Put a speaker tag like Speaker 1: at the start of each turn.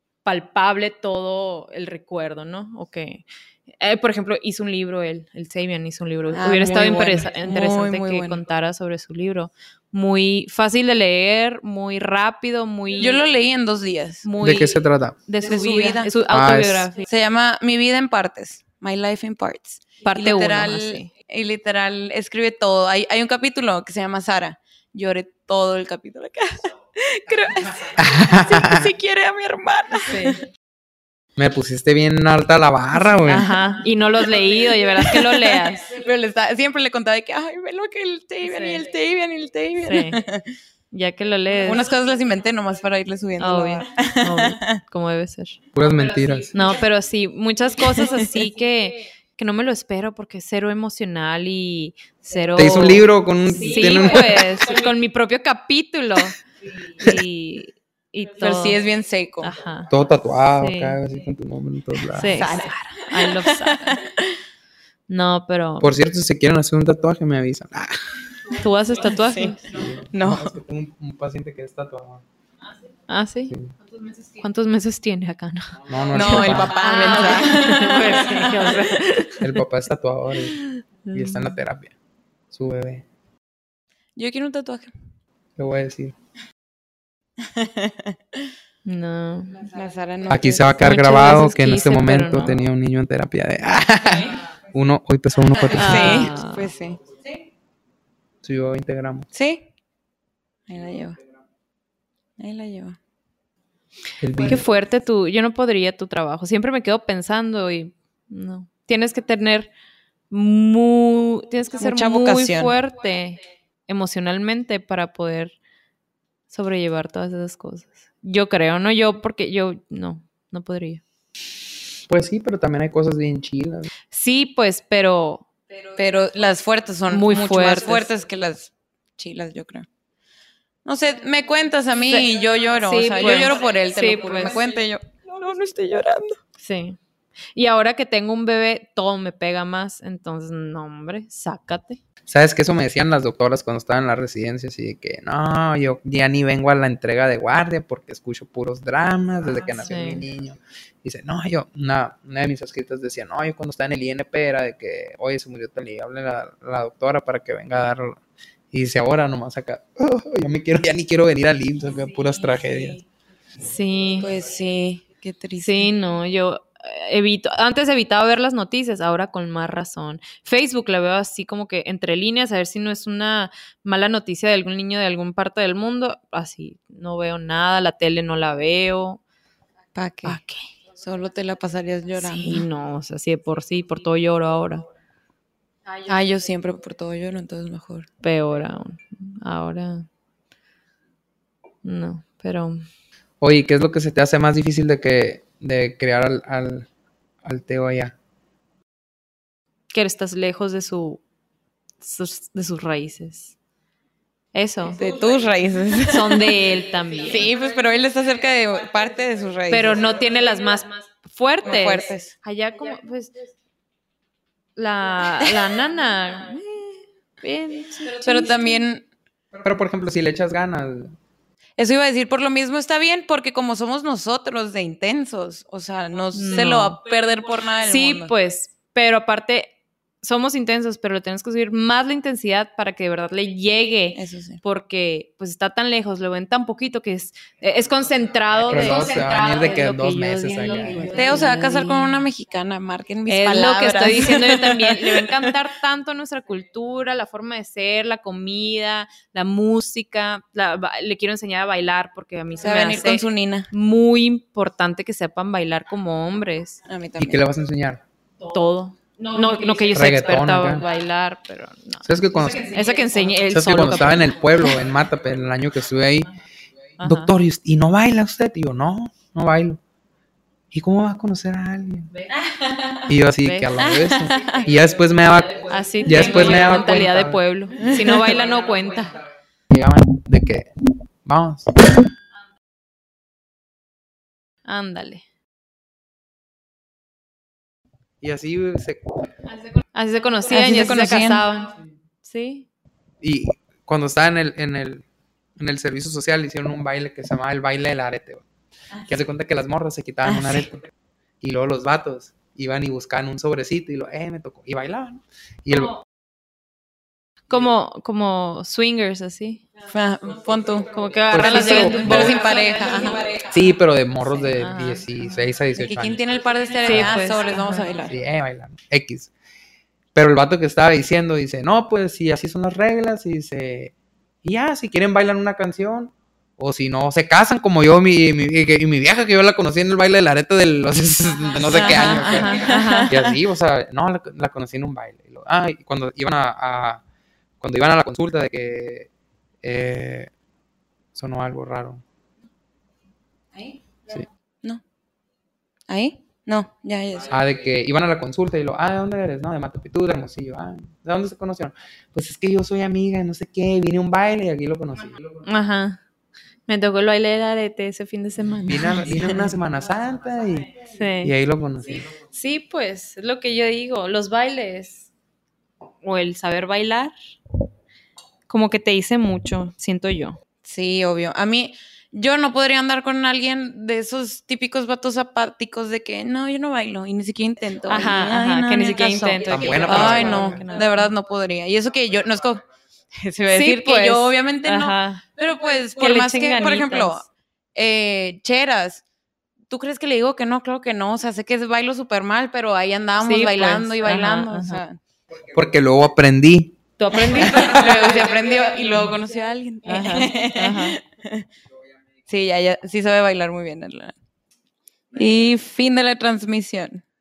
Speaker 1: palpable todo el recuerdo, ¿no? O que, eh, por ejemplo, hizo un libro él, el Sabian hizo un libro.
Speaker 2: Ah,
Speaker 1: Hubiera
Speaker 2: muy
Speaker 1: estado
Speaker 2: bueno,
Speaker 1: interesa-
Speaker 2: muy,
Speaker 1: interesante
Speaker 2: muy
Speaker 1: que
Speaker 2: bueno.
Speaker 1: contara sobre su libro. Muy fácil de leer, muy rápido, muy...
Speaker 2: Yo lo leí en dos días.
Speaker 1: muy
Speaker 3: ¿De qué se trata?
Speaker 1: de su,
Speaker 2: de su
Speaker 1: vida,
Speaker 2: vida?
Speaker 1: de su
Speaker 3: Ah, es-
Speaker 1: autobiografía.
Speaker 2: Se llama Mi vida en partes, My Life in Parts. Y
Speaker 1: parte ah, 1.
Speaker 2: literal, y literal escribe todo. Hay, hay un capítulo que se llama Sara. Lloré todo el capítulo acá. Creo, si, si quiere a mi hermana.
Speaker 3: Me pusiste bien alta la barra, güey.
Speaker 1: Ajá. Y no lo has leído, y verás que lo leas.
Speaker 2: Pero le está- siempre le contaba de que, ay, ve lo que el Tavian y
Speaker 1: Sí.
Speaker 2: el Tavian y el
Speaker 1: Sí.
Speaker 2: Tavian.
Speaker 1: Ya que lo lees.
Speaker 2: Unas cosas las inventé nomás para irle subiendo. la
Speaker 1: Obvio,
Speaker 2: barra.
Speaker 1: obvio, como debe ser.
Speaker 3: Puras mentiras.
Speaker 1: No, pero sí, muchas cosas así que, que no me lo espero porque es cero emocional y cero.
Speaker 3: Te hizo un libro con un.
Speaker 1: Sí,
Speaker 3: tiene un-
Speaker 1: pues, con mi propio capítulo. Y, y
Speaker 2: Pero
Speaker 1: todo.
Speaker 2: sí es bien seco.
Speaker 1: Ajá.
Speaker 3: Todo tatuado,
Speaker 1: Sí.
Speaker 3: acá, así con tu nombre en todos lados.
Speaker 1: Sí,
Speaker 2: Sara.
Speaker 1: I love Sara. No, pero.
Speaker 3: Por cierto, si se quieren hacer un tatuaje, me avisan. Ah,
Speaker 1: ¿Tú haces tatuaje?
Speaker 2: No.
Speaker 3: es que tengo un, un paciente que es tatuado.
Speaker 1: Ah, sí.
Speaker 3: Sí.
Speaker 1: ¿Cuántos meses tiene acá? No,
Speaker 3: No, no,
Speaker 2: No, el papá.
Speaker 1: Ah,
Speaker 2: ¿verdad?
Speaker 1: Pues sí, o sea.
Speaker 3: El papá es tatuador y, y está en la terapia. Su bebé.
Speaker 2: Yo quiero un tatuaje.
Speaker 3: Le voy a decir.
Speaker 1: Mm, No.
Speaker 2: La Sara no.
Speaker 3: Aquí
Speaker 2: quiere.
Speaker 3: se va a quedar
Speaker 1: Muchas
Speaker 3: grabado
Speaker 1: veces
Speaker 3: que en este
Speaker 1: quise, pero
Speaker 3: momento
Speaker 1: no.
Speaker 3: tenía un niño en terapia de. uno, hoy pesó 1.400.
Speaker 2: Sí,
Speaker 1: Ah.
Speaker 2: pues sí.
Speaker 3: Subió 20 gramos.
Speaker 2: Sí. Ahí la lleva. Ahí la lleva.
Speaker 3: El
Speaker 1: Qué
Speaker 3: bicho.
Speaker 1: fuerte tú. Yo no podría tu trabajo. Siempre me quedo pensando y no. Tienes que tener muy, tienes que ser
Speaker 2: Mucha
Speaker 1: muy
Speaker 2: vocación.
Speaker 1: fuerte emocionalmente para poder sobrellevar todas esas cosas. Yo creo, no yo, porque yo no, no podría.
Speaker 3: Pues sí, pero también hay cosas bien chilas.
Speaker 1: Sí, pues, pero
Speaker 2: Pero las fuertes son
Speaker 1: Muy
Speaker 2: muy mucho
Speaker 1: fuertes.
Speaker 2: más fuertes que las chilas, yo creo. No sé, me cuentas a mí
Speaker 1: Sí.
Speaker 2: y yo lloro.
Speaker 1: Sí,
Speaker 2: o sea,
Speaker 1: pues.
Speaker 2: yo lloro por él, te
Speaker 1: Sí,
Speaker 2: lo juro. Me
Speaker 1: pues.
Speaker 2: cuenta y yo, no, no, no estoy llorando.
Speaker 1: Sí. Y ahora que tengo un bebé, todo me pega más. Entonces, no, hombre, sácate.
Speaker 3: ¿Sabes que Eso me decían las doctoras cuando estaba en las residencias y de que no, yo ya ni vengo a la entrega de guardia porque escucho puros dramas desde
Speaker 1: Ah,
Speaker 3: que nació
Speaker 1: sí.
Speaker 3: mi niño. Dice, no, yo, una, una de mis escritas decía, no, yo cuando estaba en el INP era de que, oye, se murió tal y hable la, la doctora para que venga a dar. Y dice, ahora nomás acá, "Oh, yo me quiero, ya ni quiero venir al IMSS, acá, puras tragedias.
Speaker 1: Sí.
Speaker 2: Pues sí, qué triste.
Speaker 1: Sí, no, yo eh, evito, antes evitaba ver las noticias, ahora con más razón. Facebook la veo así como que entre líneas, a ver si no es una mala noticia de algún niño de algún parte del mundo, así, no veo nada, la tele no la veo.
Speaker 2: ¿Para qué?
Speaker 1: ¿Para qué?
Speaker 2: Solo te la pasarías llorando.
Speaker 1: Sí, no, o sea, sí, de por sí, por todo lloro ahora,
Speaker 2: Ah, yo siempre por todo lloro, entonces mejor.
Speaker 1: peor aún, ahora, no, pero
Speaker 3: Oye, ¿qué es lo que se te hace más difícil de que, de crear al, al, al Teo allá?
Speaker 1: que estás lejos de su, sus- de sus raíces. Eso,
Speaker 2: De tus raíces.
Speaker 1: son de él también.
Speaker 2: Sí, pues, pero él está cerca de parte de sus raíces.
Speaker 1: pero no tiene las más fuertes.
Speaker 2: Muy fuertes.
Speaker 1: Allá como, pues, la, la nana. eh, bien, sí.
Speaker 2: Pero también,
Speaker 3: Pero, por ejemplo, si le echas ganas,
Speaker 2: eso iba a decir, por lo mismo está bien, porque como somos nosotros de intensos, o sea, no, se
Speaker 1: No.
Speaker 2: lo va a perder por nada del
Speaker 1: Sí,
Speaker 2: mundo.
Speaker 1: pues, pero aparte, somos intensos, pero le tenemos que subir más la intensidad para que de verdad le llegue.
Speaker 2: Eso sí.
Speaker 1: Porque pues está tan lejos, lo ven tan poquito que es, es concentrado.
Speaker 3: Pero
Speaker 1: de-
Speaker 3: luego se va a venir de que
Speaker 1: es lo
Speaker 3: dos
Speaker 1: yo
Speaker 3: meses
Speaker 1: digo,
Speaker 3: allá.
Speaker 1: es lo que yo
Speaker 2: Teo se va a
Speaker 1: digo.
Speaker 2: casar con una mexicana, marquen mis
Speaker 1: es
Speaker 2: palabras.
Speaker 1: lo que estoy diciendo yo también. Le va a encantar tanto nuestra cultura, la forma de ser, la comida, la música. La ba- le quiero enseñar a bailar porque a mí
Speaker 2: Se
Speaker 1: se
Speaker 2: va
Speaker 1: me
Speaker 2: a venir
Speaker 1: hace
Speaker 2: con su nina.
Speaker 1: muy importante que sepan bailar como hombres.
Speaker 2: A mí
Speaker 3: ¿y qué le
Speaker 2: también.
Speaker 3: vas a enseñar?
Speaker 1: Todo. No, no, que yo sea
Speaker 3: Reggaetón
Speaker 1: experta en
Speaker 3: acá.
Speaker 1: bailar, pero no.
Speaker 3: ¿Sabes que cuando,
Speaker 1: Esa que enseñe él
Speaker 3: ¿sabes que
Speaker 1: solo,
Speaker 3: cuando estaba en
Speaker 1: capaz.
Speaker 3: el pueblo, en Matape, el año que estuve ahí,
Speaker 1: Ajá.
Speaker 3: doctor, ¿y, us- y no baila usted? Y yo, no, no bailo. ¿Y cómo va a conocer a alguien? Y yo así,
Speaker 1: ¿Ves?
Speaker 3: que a la vez. Y ya después me daba,
Speaker 1: Así
Speaker 3: Ya
Speaker 1: tengo
Speaker 3: después
Speaker 1: yo
Speaker 3: me daba
Speaker 1: mentalidad
Speaker 3: cuenta.
Speaker 1: de pueblo. Si no baila, no cuenta.
Speaker 3: llegaban de que, vamos.
Speaker 1: Ándale.
Speaker 3: Y así se
Speaker 1: Así se conocían
Speaker 2: Así
Speaker 1: y
Speaker 2: se
Speaker 1: así se
Speaker 2: conocían.
Speaker 1: casaban. Sí.
Speaker 3: Y cuando estaba en el, en el, en el servicio social, hicieron un baile que se llamaba el baile del arete. güey. Que hace cuenta que las morras se quitaban
Speaker 2: Ah,
Speaker 3: un
Speaker 2: sí.
Speaker 3: arete. Y luego los vatos iban y buscaban un sobrecito y lo, eh, me tocó. Y bailaban. Y el,
Speaker 2: Oh.
Speaker 1: Como, como swingers, así.
Speaker 2: Ah, Pon tú.
Speaker 1: Como que agarran
Speaker 3: Pues
Speaker 1: las
Speaker 3: sí,
Speaker 1: llaves
Speaker 3: pero-
Speaker 1: de un
Speaker 2: Pero
Speaker 1: bowl.
Speaker 2: sin pareja. ajá.
Speaker 3: sí, pero de morros de
Speaker 1: Ajá.
Speaker 3: 16 a
Speaker 2: Que
Speaker 3: 18
Speaker 2: ¿Quién
Speaker 3: años.
Speaker 2: tiene el par de este
Speaker 1: Sí,
Speaker 2: Ah,
Speaker 1: pues.
Speaker 2: sobres, vamos
Speaker 1: Ajá.
Speaker 2: a bailar.
Speaker 3: Sí, eh, bailan. X. Pero el vato que estaba diciendo dice, no, pues si así son las reglas, y dice, y ya, si quieren bailan una canción, o si no, se casan como yo mi- mi- y, que- y mi vieja que yo la conocí en el baile del arete de los de no sé qué
Speaker 2: Ajá,
Speaker 3: año. que-
Speaker 2: ajá, ajá.
Speaker 3: Y así, o sea, no, la, la conocí en un baile. Y lo- ah, y cuando iban a, a- cuando iban a la consulta de que eh, sonó algo raro.
Speaker 2: No. ¿Ahí? No, ya, ya.
Speaker 3: Ah, de que iban a la consulta y lo, ah, ¿de dónde eres? No, de Matapitú, de Hermosillo. Ah, ¿de dónde se conocieron? Pues es que yo soy amiga, no sé qué, vine a un baile y aquí lo conocí.
Speaker 1: Ajá. Me tocó el baile del arete ese fin de semana.
Speaker 3: Vine a, vine a una Semana Santa y, y
Speaker 1: Sí.
Speaker 3: ahí lo conocí.
Speaker 1: Sí, pues, es lo que yo digo. Los bailes o el saber bailar, como que te dice mucho, siento yo.
Speaker 2: Sí, obvio. A mí, yo no podría andar con alguien de esos típicos vatos apáticos de que no, yo no bailo y ni siquiera intento.
Speaker 1: Ajá,
Speaker 2: Y,
Speaker 1: ajá, que ni
Speaker 2: al
Speaker 1: siquiera
Speaker 2: caso.
Speaker 1: intento,
Speaker 3: Tan que- buena para
Speaker 2: Ay,
Speaker 3: bailar.
Speaker 2: no, de verdad no podría. Y eso que yo no es como. Se iba a
Speaker 1: Sí,
Speaker 2: decir
Speaker 1: pues.
Speaker 2: que yo obviamente no.
Speaker 1: Ajá.
Speaker 2: Pero pues,
Speaker 1: Que
Speaker 2: por
Speaker 1: le
Speaker 2: más que,
Speaker 1: echen
Speaker 2: por
Speaker 1: ganitas.
Speaker 2: ejemplo, eh, Cheras, ¿tú crees que le digo que no? Claro que no. O sea, sé que bailo súper mal, pero ahí andábamos
Speaker 1: Sí,
Speaker 2: bailando
Speaker 1: pues,
Speaker 2: y bailando.
Speaker 1: ajá,
Speaker 2: o sea.
Speaker 3: Porque luego aprendí
Speaker 1: Tú aprendiste.
Speaker 2: luego se aprendió y luego conoció a alguien.
Speaker 1: Ajá, ajá.
Speaker 2: Sí, ya, ya, sí sabe bailar muy bien. Alan. Y fin de la transmisión.